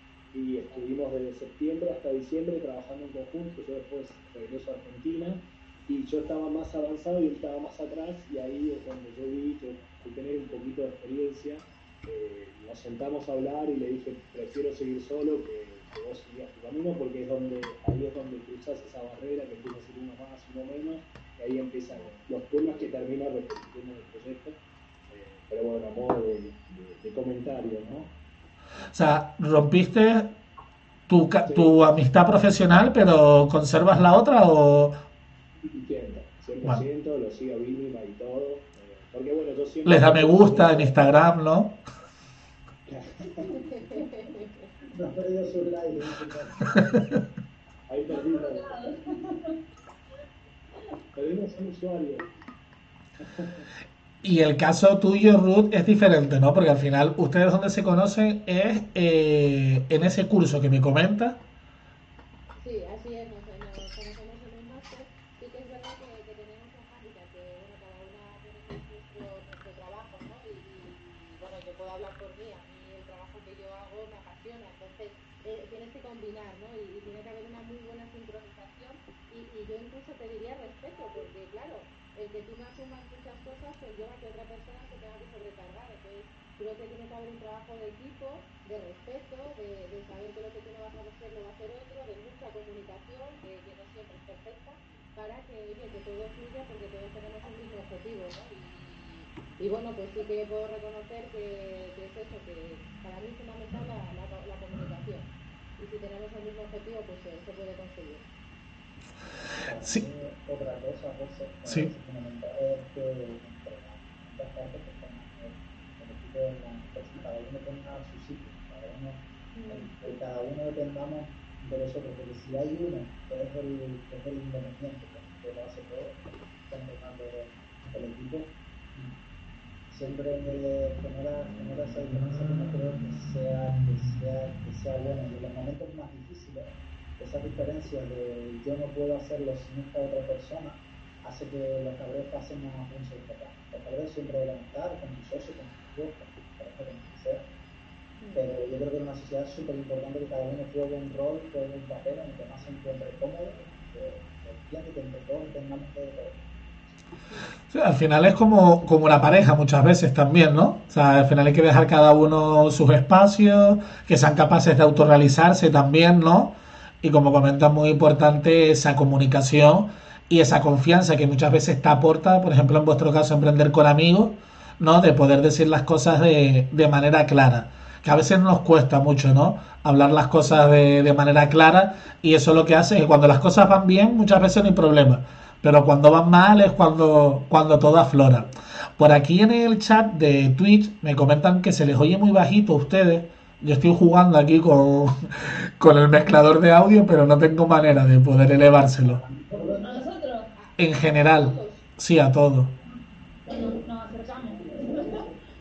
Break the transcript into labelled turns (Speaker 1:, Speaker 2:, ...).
Speaker 1: y estuvimos desde septiembre hasta diciembre trabajando en conjunto. Yo después regreso a Argentina y yo estaba más avanzado y él estaba más atrás y ahí es donde yo vi que al tener un poquito de experiencia eh, nos sentamos a hablar y le dije prefiero seguir solo que, que, vos sigas tu camino porque es donde ahí es donde cruzas esa barrera que empieza a ser uno más uno menos y ahí empiezan los temas que terminan repercutiendo en el proyecto eh, pero bueno a modo de, de, de, comentario ¿no?
Speaker 2: o sea rompiste tu, sí. tu amistad profesional pero conservas la otra o
Speaker 1: 100%, bueno. lo sigo mínima y todo. Eh, porque bueno, yo siempre...
Speaker 2: Les da me gusta en Instagram, ¿no?
Speaker 3: no, perdido su like.
Speaker 1: Ahí perdimos. Perdimos un usuario.
Speaker 2: Y el caso tuyo, Ruth, es diferente, ¿no? Porque al final, ustedes donde se conocen es eh, en ese curso que me comenta.
Speaker 4: Sí, así es. Nos, nos conocemos en un máster. Sí que es verdad que, que tenemos una práctica que, bueno, cada una tiene nuestro, nuestro trabajo, ¿no? Y, y, bueno, yo puedo hablar por mí. A mí el trabajo que yo hago me apasiona. Entonces, eh, tienes que combinar, ¿no? Y, y, tiene que haber una muy buena sincronización. Y, y yo incluso te diría respeto, porque, claro, el que tú no asumas muchas cosas conlleva que otra persona se tenga que sobrecargar. Entonces, creo que tiene que haber un trabajo de equipo, de respeto, de, de saber que lo que tú no vas a hacer lo va a hacer otro, de mucha comunicación, que, no siempre es perfecta, para que, oye, que todo fluya porque todos tenemos un mismo objetivo, ¿no? Y, bueno, pues sí que puedo reconocer que, es eso, que para mí es fundamental la, comunicación. Y si tenemos el mismo objetivo, pues se puede conseguir.
Speaker 2: Sí.
Speaker 3: Otra cosa, José,
Speaker 2: sí.
Speaker 3: cada uno tenga su cada uno, que cada uno dependamos de nosotros, porque si hay uno que es el, que es el independiente, que lo hace todo, está empezando el equipo, siempre genera, genera esa diferencia que no creo que sea, que sea, que sea buena. Y en los momentos más difíciles, esa diferencia de yo no puedo hacerlo sin esta otra persona hace que los cabreos pasen a un segundo plano. Los cabreos siempre deben estar con tu socio, con tu hijo, con tu pareja, con quien sea. Pero yo creo que en una sociedad es súper importante que cada uno juegue un rol, juegue un papel en el que más se encuentre cómodo, que entiende que entre todos tengamos que.
Speaker 2: Sí, al final es como, como una pareja muchas veces también, ¿no? O sea, al final hay que dejar cada uno sus espacios, que sean capaces de autorrealizarse también, ¿no? Y como comentas, muy importante esa comunicación y esa confianza que muchas veces te aporta, por ejemplo, en vuestro caso, emprender con amigos, ¿no? De poder decir las cosas de, de manera clara. Que a veces nos cuesta mucho, ¿no? Hablar las cosas de, de manera clara y eso lo que hace es que cuando las cosas van bien, muchas veces no hay problema. Pero cuando van mal es cuando, cuando todo aflora. Por aquí en el chat de Twitch me comentan que se les oye muy bajito a ustedes. Yo estoy jugando aquí con, con el mezclador de audio, pero no tengo manera de poder elevárselo.
Speaker 5: ¿A nosotros?
Speaker 2: En general, sí, a todo.
Speaker 5: Nos acercamos.